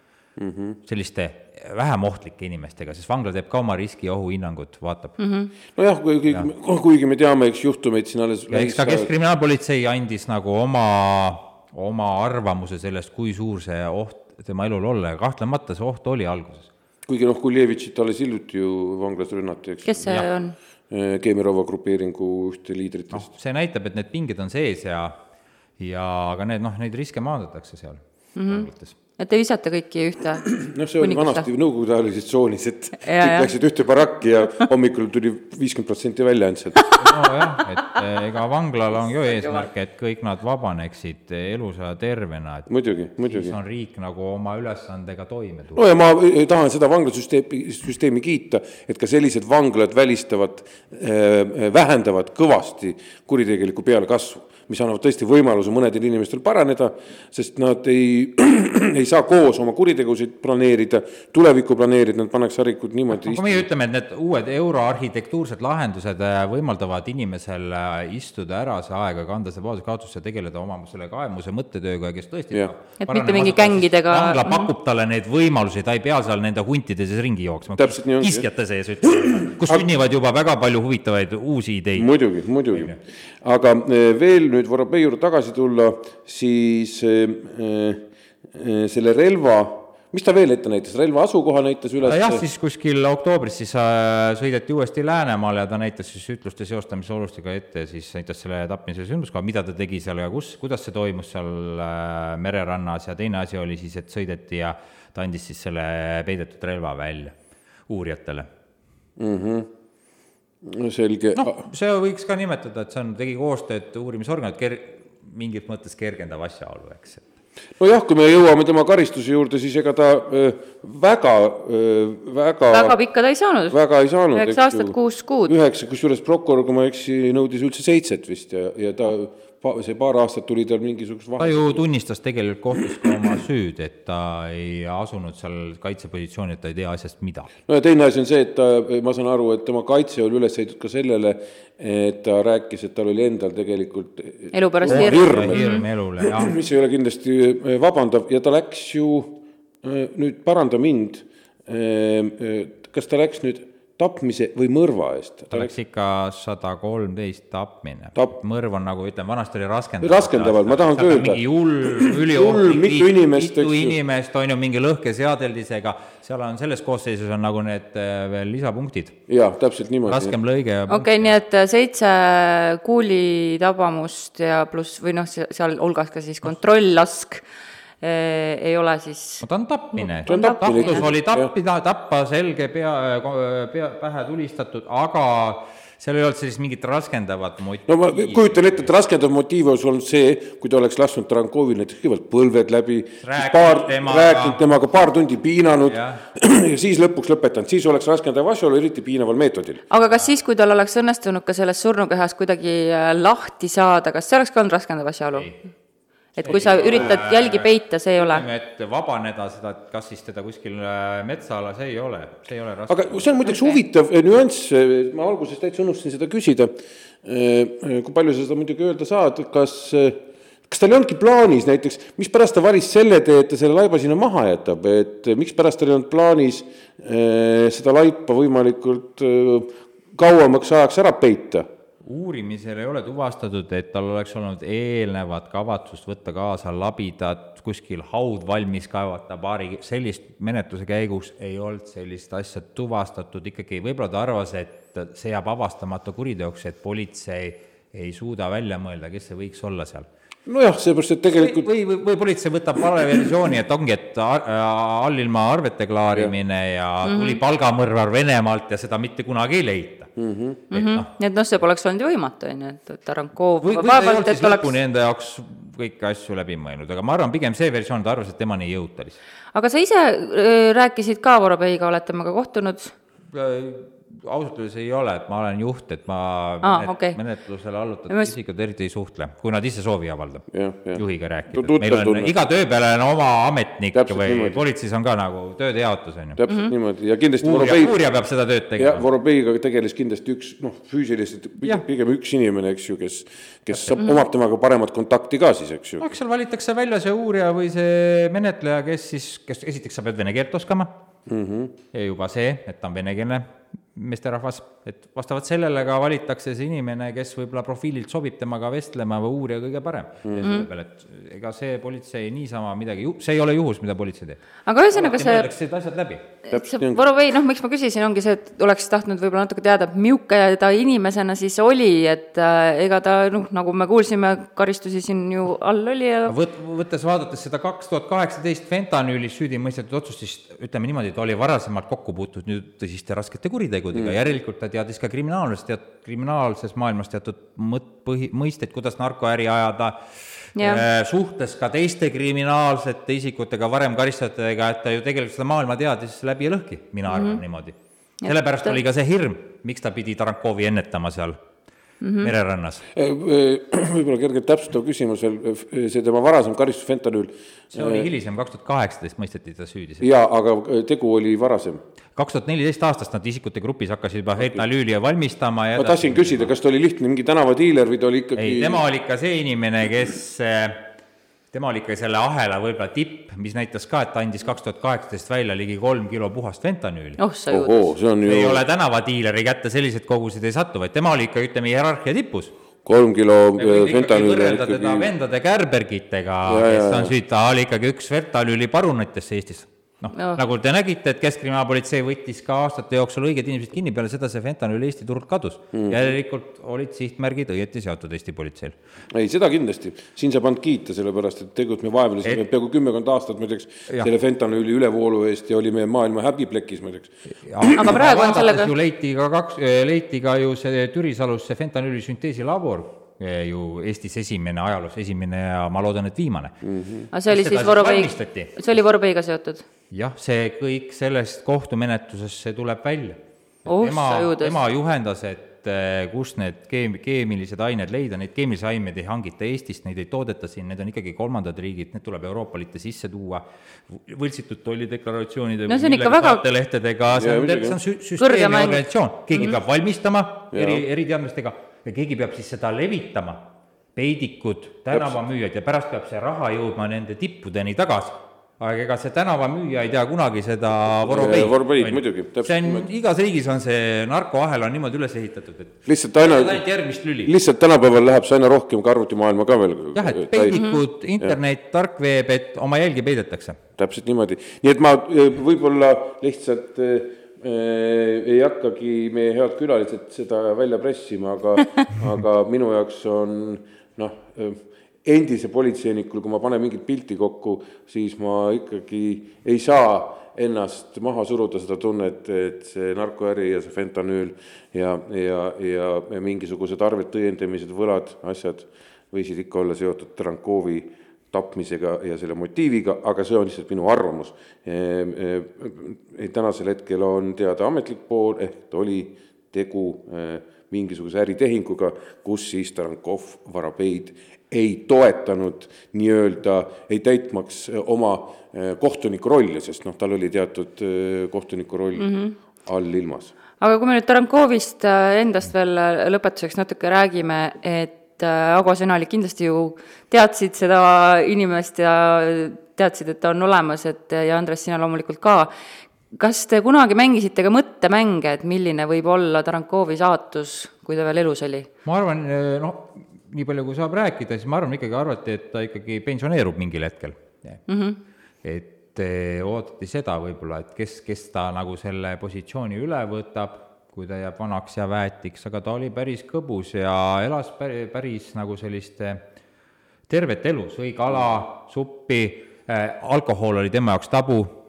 mm -hmm. selliste vähem ohtlike inimestega, sest vangla teeb ka oma riski ja ohuhinnangut, vaatab mm. -hmm. nojah, kuigi ja., kuigi me teame, eks juhtumeid siin alles ja eks ka Keskkriminaalpolitsei andis nagu oma, oma arvamuse sellest, kui suur see oht tema elul olla ja kahtlemata see oht oli alguses. kuigi noh, Kuljevitšit alles hiljuti ju vanglas rünnati, eks. kes see ja. on? Keemiarova grupeeringu ühte liidritest no,. see näitab, et need pinged on sees ja, ja aga need noh, neid riske maandatakse seal mm -hmm. Et te visate kõiki ühte noh, see oli vanasti Nõukogude ajalises tsoonis, et ja, kõik ja. läksid ühte barakki ja hommikul tuli viiskümmend protsenti välja ainult sealt. nojah, et eh, ega vanglal on ju eesmärk, et kõik nad vabaneksid elusa ja tervena, et muidugi, muidugi. siis on riik nagu oma ülesandega toime tulnud. no ja ma eh, tahan seda vanglasüsteemi, süsteemi kiita, et ka sellised vanglad välistavad äh,, vähendavad kõvasti kuritegelikku pealekasvu mis annavad tõesti võimaluse mõnedel inimestel paraneda, sest nad ei, ei saa koos oma kuritegusid planeerida, tulevikku planeerida, nad pannakse harikud niimoodi kui meie ütleme, et need uued euroarhitektuursed lahendused äh, võimaldavad inimesel äh, istuda ära see aeg ja kanda see vaesuskaotus ja tegeleda oma selle kaemuse mõttetööga ja kes tõesti ja. et mitte mingi gängidega vangla pakub talle neid võimalusi, ta ei pea seal nende huntide sees ringi jooksma, kiskjate sees, kus sünnivad juba väga palju huvitavaid uusi ideid. muidugi, muidugi. aga äh, veel nüüd Vorobei juurde tagasi tulla, siis äh, äh, selle relva, mis ta veel ette näitas, relva asukoha näitas üles? jah, siis kuskil oktoobris siis äh, sõideti uuesti Läänemaale ja ta näitas siis ütluste seostamise olustega ette, siis näitas selle tapmise sündmuskoha, mida ta tegi seal ja kus, kuidas see toimus seal äh, mererannas ja teine asi oli siis, et sõideti ja ta andis siis selle peidetud relva välja uurijatele mm. -hmm no selge. noh, see võiks ka nimetada, et see on, tegi koostööd uurimisorganid, ker-, mingit mõttes kergendav asjaolu, eks, et nojah, kui me jõuame tema karistuse juurde, siis ega ta öö, väga, väga väga pikka ta ei saanud. väga ei saanud. üheksa aastat, kuus kuud. üheksa, kusjuures prokurör, kui ma ei eksi, nõudis üldse seitset vist ja, ja ta see paar aastat tuli tal mingisugust vahe. ta ju tunnistas tegelikult kohtus ka oma süüd, et ta ei asunud seal kaitsepositsiooni, et ta ei tea asjast midagi. no ja teine asi on see, et ta, ma saan aru, et tema kaitse oli üles ehitatud ka sellele, et ta rääkis, et tal oli endal tegelikult elu pärast hirm, hirm, hirm elule, jah. mis ei ole kindlasti eh, vabandav ja ta läks ju, eh, nüüd paranda mind, eh, kas ta läks nüüd tapmise või mõrva eest. ta läks ikka sada kolmteist tapmine Tap.... mõrv on nagu ütleme, vanasti oli raskendav. raskendaval, ma tahan ka öelda. mingi hull, üliohtlik, mitu inimest, mitu inimest on ju mingi lõhkeseadeldisega, seal on selles koosseisus on nagu need äh, veel lisapunktid. jah, täpselt niimoodi. raskem lõige. okei okay,, nii et äh, seitse kuulitabamust ja pluss või noh, sealhulgas ka siis kontrolllask Äh, ei ole siis no ta on tapmine, tapplus oli tappida, tappa selge pea, pea, pähe tulistatud, aga seal ei olnud sellist mingit raskendavat motiivi. no ma kujutan ette, et raskendav motiiv oleks olnud see, kui ta oleks lasknud Tarankovil näiteks kõigepealt põlved läbi, paar, rääkinud temaga paar tundi piinanud ja. ja siis lõpuks lõpetanud, siis oleks raskendav asjaolu, eriti piinaval meetodil. aga kas siis, kui tal oleks õnnestunud ka sellest surnukehast kuidagi äh, lahti saada, kas see oleks ka olnud raskendav asjaolu? Et kui sa üritad jälgi peita, see ei ole. et vabaneda seda, et kas siis teda kuskil äh, metsaala, see ei ole, see ei ole raske. aga see on muideks okay. huvitav äh, nüanss, äh, ma alguses täitsa unustasin seda küsida, kui palju sa seda muidugi öelda saad, kas kas tal ei olnudki plaanis näiteks, mispärast ta valis selle tee, et ta selle laiba sinna maha jätab, et mikspärast tal ei olnud plaanis seda laipa võimalikult kauemaks ajaks ära peita? Uurimisel ei ole tuvastatud, et tal oleks olnud eelnevat kavatsust võtta kaasa labidat, kuskil haud valmis kaevata paari, sellist menetluse käigus ei olnud sellist asja tuvastatud, ikkagi võib-olla ta arvas, et see jääb avastamata kuriteoks, et politsei ei suuda välja mõelda, kes see võiks olla seal. Nojah, seepärast, et tegelikult või, või, või politsei võtab vale versiooni, et ongi, et allilma arvete klaarimine ja, ja mm -hmm. tuli palgamõrvar Venemaalt ja seda mitte kunagi ei leita mm. -hmm. et noh, et noh, see poleks olnud ju võimatu, on ju, et, et Tarankov või, või ta ei olnud siis oleks... lõpuni enda jaoks kõiki asju läbi mõelnud, aga ma arvan, pigem see versioon, ta arvas, et temani ei jõuta lihtsalt. aga sa ise äh, rääkisid ka Vorobeiga, oled temaga kohtunud? Ausalt öeldes ei ole, et ma olen juht, et ma ah, menet, okay. menetlusele allutatud Mas... isikud eriti ei suhtle, kui nad ise soovi avaldab juhiga rääkida. meil on tunne. iga töö peale on oma ametnik täpselt või niimoodi. politseis on ka nagu tööde jaotus, on ju. täpselt mm -hmm. niimoodi ja kindlasti uurija Vorobei... uurija peab seda tööd tegema. Vorobeiga tegeles kindlasti üks noh, füüsiliselt pigem üks inimene, eks ju, kes, kes saab, omab temaga paremat kontakti ka siis, eks ju. eks seal valitakse välja see uurija või see menetleja, kes siis, kes esiteks sa pead vene keelt oskama mm. -hmm. ja juba see, et ta on venekeelne meesterahvas, et vastavalt sellele ka valitakse see inimene, kes võib-olla profiililt sobib temaga vestlema või uurija kõige parem mm. -hmm. selle peale, et ega see politsei niisama midagi, see ei ole juhus, mida politsei teeb. aga ühesõnaga see need asjad läbi. see Vorovei, noh, miks ma küsisin, ongi see, et oleks tahtnud võib-olla natuke teada, milline ta inimesena siis oli, et äh, ega ta noh, nagu me kuulsime, karistusi siin ju all oli ja võt-, võttes, vaadates seda kaks tuhat kaheksateist fentanüülis süüdi mõistetud otsust, siis ütleme niimoodi, ta oli varasemalt kokku puutunud tõsiste raskete kuritegudega, kuritegudega mm., järelikult ta teadis ka kriminaalses, tead-, kriminaalses maailmas teatud mõt-, põhi, mõisteid, kuidas narkoäri ajada, äh, suhtles ka teiste kriminaalsete isikutega, varem karistatutega, et ta ju tegelikult seda maailma teadis läbi ja lõhki, mina arvan mm -hmm. niimoodi. sellepärast oli ka see hirm, miks ta pidi Tarankovi ennetama seal mm -hmm. mererannas. Äh, äh, võib-olla kergelt täpsustav küsimus veel, äh, see tema varasem karistus fentanüül. see oli hilisem, kaks tuhat kaheksateist mõisteti ta süüdi. jaa, aga tegu oli varasem. kaks tuhat neliteist aastast nad isikute grupis hakkasid juba fentanüüli valmistama ja ma tahtsin küsida, kas ta oli lihtne mingi tänavadiiler või ta oli ikkagi ei, tema oli ikka see inimene, kes tema oli ikka selle ahela võib-olla tipp, mis näitas ka, et ta andis kaks tuhat kaheksateist välja ligi kolm kilo puhast fentanüüli. oh. Ju... ei ole tänavadiileri kätte sellised kogused ei satu, vaid tema oli ikka, ütleme, hierarhia tipus. kolm kilo fentanüüli võrrelda ikkagi... teda vendade Kärbergitega, kes on süüdi, ta oli ikkagi üks fentanüüli parunatest Eestis noh no., nagu te nägite, et Keskkriminaalpolitsei võttis ka aastate jooksul õiged inimesed kinni, peale seda see fentanüül Eesti turult kadus mm.. järelikult olid sihtmärgid õieti seatud Eesti politseil. ei, seda kindlasti, siin saab ainult kiita, sellepärast et tegelikult me vaevlesime et... peaaegu kümmekond aastat muideks selle fentanüüli ülevoolu eest ja olime maailma häbiplekis muideks. aga praegu on sellega ju leiti ka kaks, leiti ka ju see Türisalus see fentanüüli sünteesilabor Eh, ju Eestis esimene, ajaloos esimene ja ma loodan, et viimane mm. -hmm. aga see oli siis Vorobei, see oli Vorobeiga seotud? Jah, see kõik sellest kohtumenetlusest, see tuleb välja. Oh,. tema, tema juhendas, et eh, kust need keem-, keemilised ained leida, neid keemilisi aineid ei hangita Eestist, neid ei toodeta siin, need on ikkagi kolmandad riigid, need tuleb Euroopa Liitu sisse tuua, võltsitud tollideklaratsioonide no see on ikka väga lehtedega, see on, see on sü-, süsteemne organisatsioon, keegi mm -hmm. peab valmistama eri, eriteadmistega ja keegi peab siis seda levitama, peidikud, tänavamüüjad ja pärast peab see raha jõudma nende tippudeni tagasi aga ega see tänavamüüja ei tea kunagi seda voropeid. voropeid muidugi. see on igas riigis on see narkoahel on niimoodi üles ehitatud, et lihtsalt aina, lihtsalt tänapäeval läheb see aina rohkem ka arvutimaailma ka veel. jah, et peidikud, internet, tarkveeb, et oma jälgi peidetakse. täpselt niimoodi, nii et ma e, võib-olla lihtsalt e, ei hakkagi meie head külalised seda välja pressima, aga aga minu jaoks on noh, endise politseinikul, kui ma panen mingit pilti kokku, siis ma ikkagi ei saa ennast maha suruda seda tunnet, et see narkoäri ja see fentanüül ja, ja, ja, ja mingisugused arvete õiendamised, võlad, asjad võisid ikka olla seotud Trankovi tapmisega ja selle motiiviga, aga see on lihtsalt minu arvamus e,. E, tänasel hetkel on teada ametlik pool, ehk oli tegu e, mingisuguse äritehinguga, kus siis Tarankov Varabeid ei toetanud nii-öelda, ei täitmaks äh, oma äh, kohtuniku rolli, sest noh, tal oli teatud äh, kohtuniku roll mm -hmm. all ilmas. aga kui me nüüd Tarankovist endast veel lõpetuseks natuke räägime, et Ago, sina olid kindlasti ju, teadsid seda inimest ja teadsid, et ta on olemas, et ja Andres, sina loomulikult ka, kas te kunagi mängisite ka mõttemänge, et milline võib olla Tarankovi saatus, kui ta veel elus oli? ma arvan, noh, nii palju, kui saab rääkida, siis ma arvan, ikkagi arvati, et ta ikkagi pensioneerub mingil hetkel mm. -hmm. et eh, oodati seda võib-olla, et kes, kes ta nagu selle positsiooni üle võtab, kui ta jääb vanaks ja väetiks, aga ta oli päris kõbus ja elas päris, päris nagu sellist eh, tervet elu, sõi kala, suppi äh,, alkohol oli tema jaoks tabu